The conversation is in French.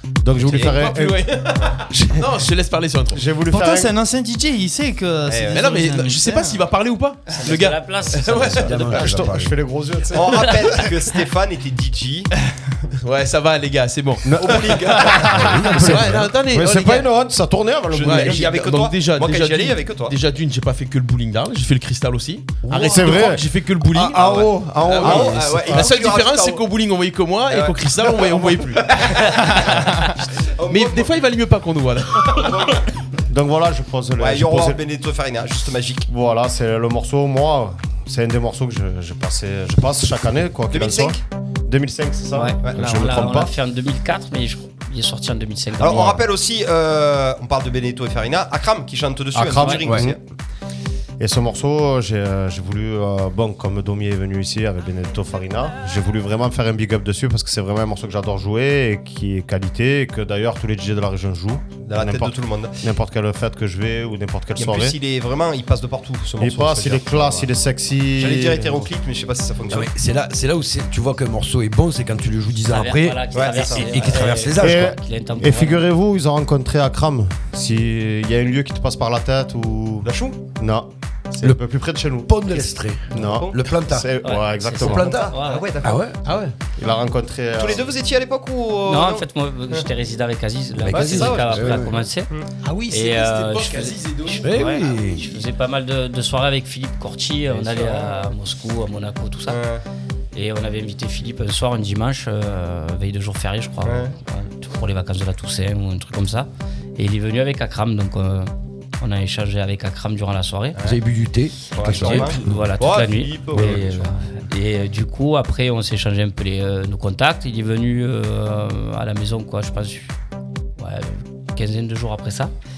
Donc je voulais faire Pas un- plus, ouais. non, je te laisse parler sur l'intro. J'ai voulu Pourtant, c'est un ancien DJ, il sait Eh, que. c'est des Mais non, mais origines je sais pas militaires. s'il va parler ou pas. Le gars. la place. Ouais. Ah, je, t'en- je fais les gros yeux, tu sais. On rappelle que Stéphane était DJ. Ouais, ça va, les gars, c'est bon. Au bowling. C'est vrai, non, Mais attendez. oh, Ah, c'est les pas gars. une honte, ça tournait vers le Je- bout. ouais, il y avait que donc toi. Déjà, Moi, quand déjà j'y allais, il y d'une- avait que toi. Déjà d'une, j'ai pas fait que le bowling d'Arles, j'ai fait le cristal aussi. Arrête c'est de vrai. croire que J'ai fait que le bowling. Ah, en haut, en haut. Ah oui, Ah, ouais, c'est- ouais, et la donc, seule tu rajoutes différence, en c'est haut. qu'au bowling on voyait que moi et Ouais. qu'au cristal on voyait, on voyait plus. Oh, Mais moi, des fois il valait mieux pas qu'on nous voit là. Donc voilà, je pose le. Ouais, j'ai Your posé- World Benedetto Farina, juste magique. Voilà, c'est le morceau, moi, c'est un des morceaux que je, je, passais- je passe chaque année, quoi. qu'il en soit. 2005 2005, c'est ça Ouais, ouais, Je on me l'a- trompe on l'a pas. fait en 2004, mais je- il est sorti en 2005. Alors, on Ah, Ouais. rappelle aussi, euh, on parle de Benedetto et Farina, Akram qui chante dessus. Akram, Engineering ouais. aussi. hein, Et ce morceau, j'ai euh, j'ai voulu, euh, bon, comme Domi est venu ici avec Benedetto Farina, j'ai voulu vraiment faire un big up dessus parce que c'est vraiment un morceau que j'adore jouer et qui est qualité et que d'ailleurs tous les DJ de la région jouent. Dans la tête de N'importe- tout le monde. N'importe quelle fête que je vais ou n'importe quelle Et en soirée. plus, il est vraiment, il passe de partout ce morceau. Il passe, je il veux est dire. classe, il est sexy. J'allais dire hétéroclite, mais je sais pas si ça fonctionne. mais c'est là, c'est là où c'est- tu vois qu'un morceau est bon, c'est quand tu le joues 10 ans Travers- après voilà, qui ouais, traverse c'est les- et qui traverse les âges. Et, quoi. qu'il est et intemporel. figurez-vous, ils ont rencontré Akram. S'il y a un lieu qui te passe par la tête ou. La chou Non. C'est Le- un peu plus près de chez nous. Pont de l'Estrée, Non. le planta. C'est- Ouais, c'est Au exactement. ça. planta Ouais, ouais. Ah ouais Ah ouais. Il a rencontré. euh, Tous les deux, vous étiez à l'époque ou. euh, Non, en fait, moi, j'étais résident avec Aziz. Là, Avec Aziz, c'est quand ouais, après ouais, a ouais. commencé. Ah oui, Et euh, je faisais- Eh Ouais, oui. je faisais pas mal de, de soirées avec Philippe Corti. On allait à Moscou, à Monaco, tout ça. Ouais. Et on avait invité Philippe un soir, un dimanche, euh, veille de jour férié, je crois, Ouais. euh, pour les vacances de la Toussaint ou un truc comme ça. Et il est venu avec Akram, donc euh, on a échangé avec Akram durant la soirée. Vous avez bu du thé. Ouais, quelque chose. Et Ah, sûrement. puis, voilà, toute Ouais, la nuit. Philippe, ouais, et, bien sûr. euh, et, euh, du coup, après, on s'est échangé un peu les, euh, nos contacts. Il est venu euh, à la maison, quoi, je pense, ouais, une quinzaine de jours après ça.